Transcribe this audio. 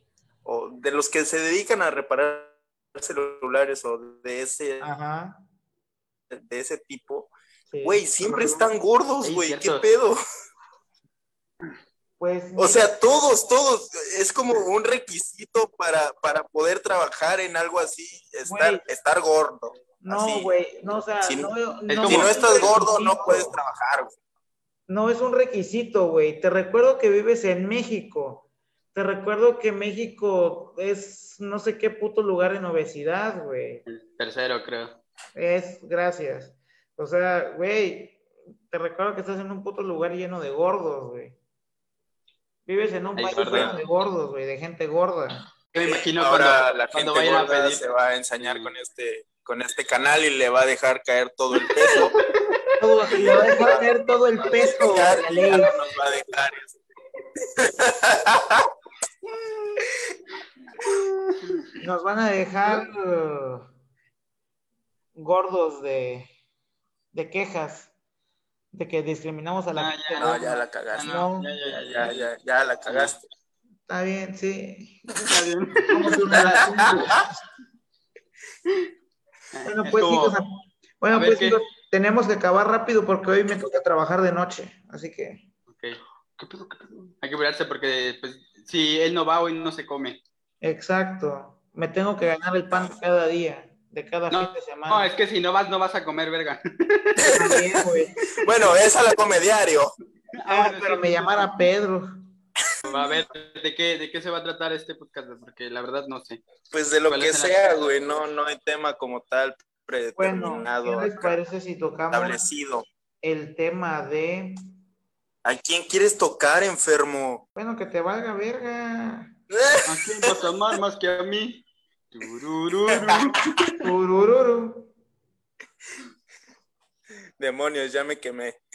o de los que se dedican a reparar celulares o de ese, Ajá. de ese tipo, Ah. sí. güey, siempre están gordos, Sí, güey, qué cierto. pedo. Pues, O sea, todos, todos, es como un requisito para, para poder trabajar en algo así, estar, Güey. estar gordo. no, así. güey, no, o sea, Si- no, es Si como- no es un estás gordo, no requisito. puedes trabajar, güey. No es un requisito, güey. Te recuerdo que vives en México. Te recuerdo que México es no sé qué puto lugar en obesidad, güey. Tercero, creo. Es, gracias. O sea, güey, te recuerdo que estás en un puto lugar lleno de gordos, güey. Vives en un Es país verdad. lleno de gordos, güey, de gente gorda. Yo me imagino Ahora cuando, la cuando gente vayan a gorda pedir. se va a ensañar Sí. con este, con este canal y le va a dejar caer todo el peso. Todo, le va a dejar caer todo el peso, güey, Ya- la ya ley. no nos va a dejar eso. Nos van a dejar eh, gordos de, de quejas de que discriminamos a la Ah, gente ya, No, gorda. ya la cagaste. Ah, No, ya, Ya, ya, ya, ya, ya la cagaste. Está bien, sí. Está bien. ¿Cómo se me Ah, la- bueno, Es pues, como- hijos, a- bueno, a ver pues qué. hijos, tenemos que acabar rápido porque hoy me toca trabajar de noche. Así que ok. Hay que cuidarse porque pues, si él no va hoy no se come. exacto. Me tengo que ganar el pan de cada día, de cada No, fin de No, semana. es que si no vas no vas a comer, verga. También, güey. Bueno, esa la come diario. Ah, bueno, pero sí, me sí, sí. llamara Pedro. A ver, ¿de qué, ¿de qué se va a tratar este podcast? Porque la verdad no sé. Pues de lo ¿Cuál que es la- sea, güey, no, no hay tema como tal Bueno, predeterminado, ¿qué les acá, parece si tocamos establecido. el tema de ¿A quién quieres tocar, enfermo? Bueno, que te valga verga. ¿A quién vas a amar más que a mí? Turururu. Turururu. Demonios, ya me quemé.